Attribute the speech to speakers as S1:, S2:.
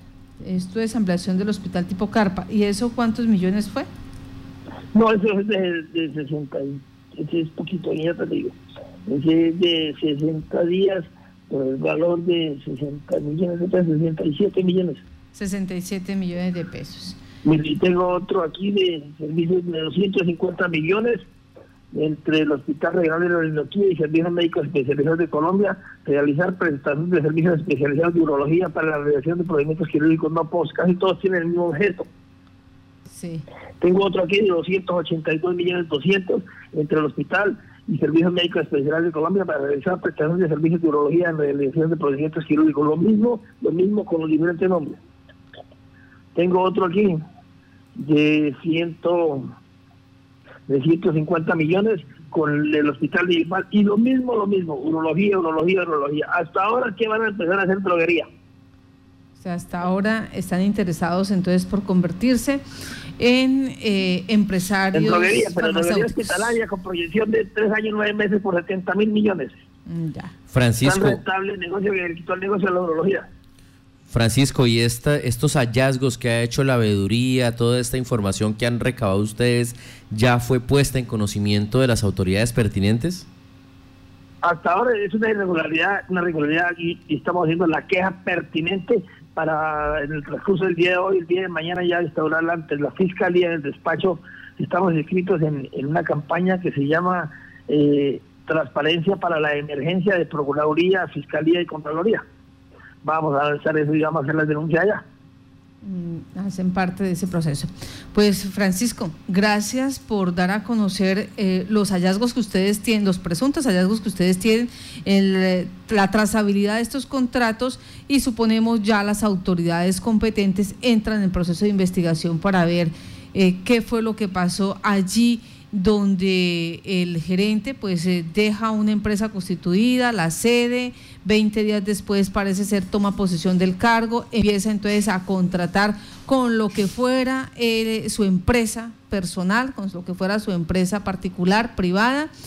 S1: Esto es ampliación del hospital tipo Carpa. ¿Y eso cuántos millones fue?
S2: No, eso es de, de 60, ese es poquito, ya te digo. Ese es de 60 días por el valor de 60 millones de pesos, 67 millones.
S1: 67 millones de pesos.
S2: Y tengo otro aquí de servicios de 250 millones entre el Hospital Regional de la Orinoquía y Servicios Médicos Especializados de Colombia, realizar prestaciones de servicios especializados de urología para la realización de procedimientos quirúrgicos no post, casi todos tienen el mismo objeto.
S1: Sí.
S2: Tengo otro aquí de 282 millones 200 entre el hospital y Servicios Médicos Especiales de Colombia para realizar prestaciones de servicios de urología en realización de procedimientos quirúrgicos. Lo mismo, lo mismo con los diferentes nombres. Tengo otro aquí de ciento de 150 millones con el hospital de Igual y lo mismo, lo mismo, urología, urología, urología. Hasta ahora que van a empezar a hacer droguería.
S1: O sea, hasta ahora están interesados entonces por convertirse en eh, empresarios.
S2: En droguería, pero droguería hospitalaria con proyección de tres años, nueve meses por 70 mil millones.
S1: Mm, ya.
S3: Francisco.
S2: Tan rentable el negocio que quitó el negocio de la urología.
S3: Francisco, y esta, estos hallazgos que ha hecho la veeduría, toda esta información que han recabado ustedes, ¿ya fue puesta en conocimiento de las autoridades pertinentes?
S2: Hasta ahora es una irregularidad, una irregularidad y, estamos haciendo la queja pertinente para en el transcurso del día de hoy, el día de mañana ya instaurarla ante la Fiscalía del despacho. Estamos inscritos en, una campaña que se llama eh, Transparencia para la Emergencia de Procuraduría, Fiscalía y Contraloría vamos a lanzar eso y vamos a hacer la denuncia allá.
S1: Mm, hacen parte de ese proceso. Pues Francisco, gracias por dar a conocer eh, los hallazgos que ustedes tienen, los presuntos hallazgos que ustedes tienen, el, la trazabilidad de estos contratos y suponemos ya las autoridades competentes entran en el proceso de investigación para ver eh, qué fue lo que pasó allí donde el gerente pues eh, deja una empresa constituida, la sede, 20 días después parece ser toma posesión del cargo, empieza entonces a contratar con lo que fuera eh, su empresa personal, con lo que fuera su empresa particular, privada,